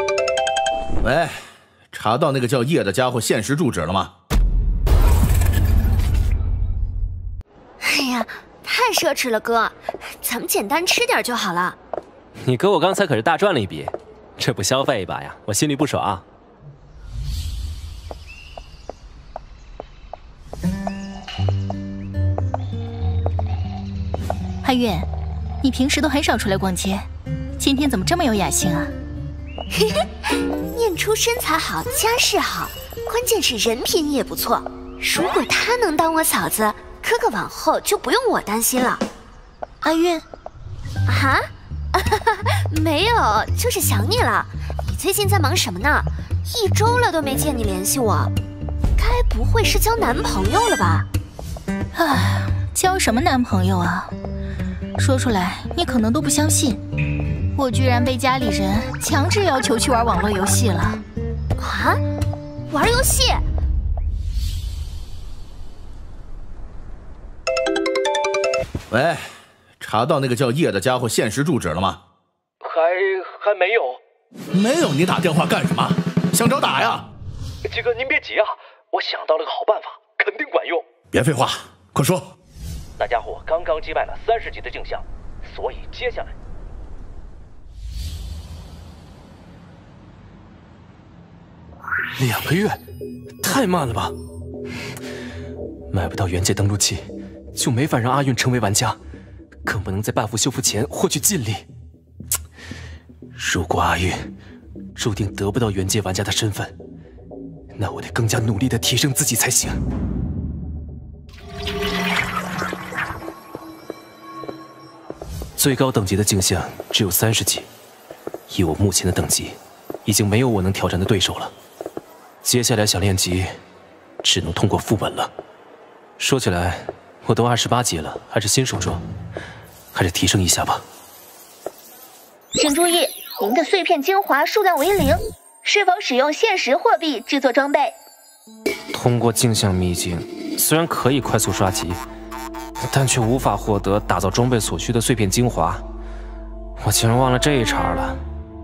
喂，查到那个叫叶的家伙现实住址了吗？哎呀，太奢侈了，哥，咱们简单吃点就好了。你哥我刚才可是大赚了一笔，这不消费一把呀，我心里不爽。阿月，你平时都很少出来逛街，今天怎么这么有雅兴啊？嘿嘿，念初身材好，家世好，关键是人品也不错。如果她能当我嫂子，哥哥往后就不用我担心了。阿韵，啊？没有，就是想你了。你最近在忙什么呢？一周了都没见你联系我，该不会是交男朋友了吧？唉，交什么男朋友啊？说出来你可能都不相信，我居然被家里人强制要求去玩网络游戏了。啊？玩游戏？喂，查到那个叫叶的家伙现实住址了吗？还还没有。没有？你打电话干什么？想找打呀？鸡哥，您别急啊，我想到了个好办法，肯定管用。别废话，快说。那家伙刚刚击败了三十级的镜像，所以接下来两个月，太慢了吧？买不到原界登录器，就没法让阿韵成为玩家，更不能在 buff 修复前获取尽力。如果阿韵注定得不到原界玩家的身份，那我得更加努力的提升自己才行。最高等级的镜像只有三十级，以我目前的等级，已经没有我能挑战的对手了。接下来想练级，只能通过副本了。说起来，我都二十八级了，还是新手装，还是提升一下吧。请注意，您的碎片精华数量为零，是否使用现实货币制作装备？通过镜像秘境，虽然可以快速刷级。但却无法获得打造装备所需的碎片精华，我竟然忘了这一茬了。